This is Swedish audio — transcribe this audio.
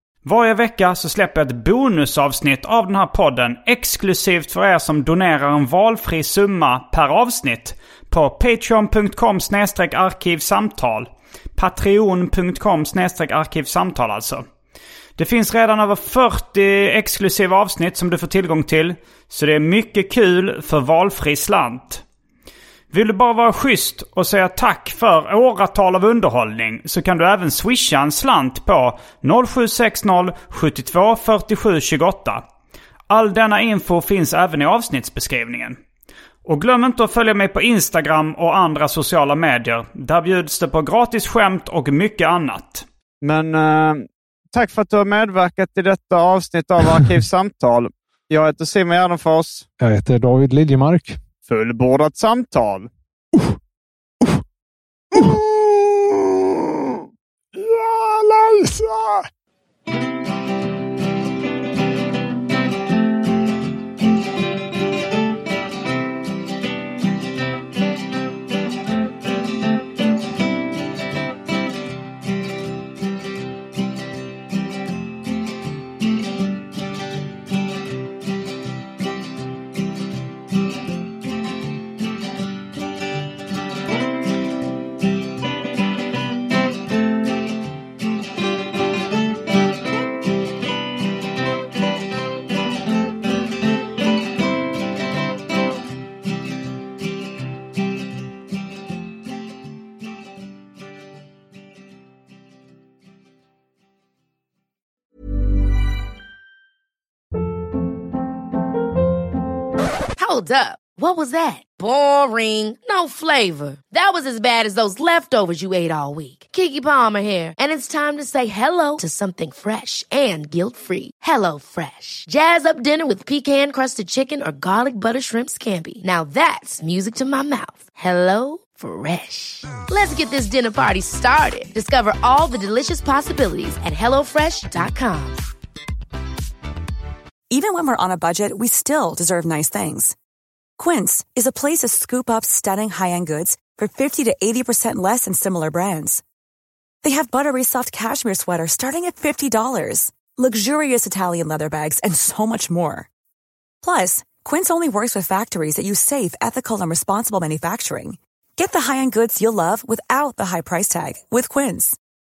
Varje vecka så släpper jag ett bonusavsnitt av den här podden exklusivt för er som donerar en valfri summa per avsnitt på patreon.com arkivsamtal. Patreon.com arkivsamtal alltså. Det finns redan över 40 exklusiva avsnitt som du får tillgång till. Så det är mycket kul för valfri slant. Vill du bara vara schysst och säga tack för åratal av underhållning så kan du även swisha en slant på 0760 72 47 28. All denna info finns även i avsnittsbeskrivningen. Och glöm inte att följa mig på Instagram och andra sociala medier. Där bjuds det på gratis skämt och mycket annat. Men eh, tack för att du har medverkat i detta avsnitt av Arkivsamtal. Jag heter Simon Gärdenfors. Jag heter David Liljemark. Fullbordat samtal. Ja, Lisa! Hold up. What was that? Boring. No flavor. That was as bad as those leftovers you ate all week. Kiki Palmer here, and it's time to say hello to something fresh and guilt-free. Hello Fresh. Jazz up dinner with pecan-crusted chicken or garlic butter shrimp scampi. Now that's music to my mouth. Hello Fresh. Let's get this dinner party started. Discover all the delicious possibilities at hellofresh.com. Even when we're on a budget, we still deserve nice things. Quince is a place to scoop up stunning high-end goods for 50 to 80% less than similar brands. They have buttery soft cashmere sweaters starting at $50, luxurious Italian leather bags, and so much more. Plus, Quince only works with factories that use safe, ethical, and responsible manufacturing. Get the high-end goods you'll love without the high price tag with Quince.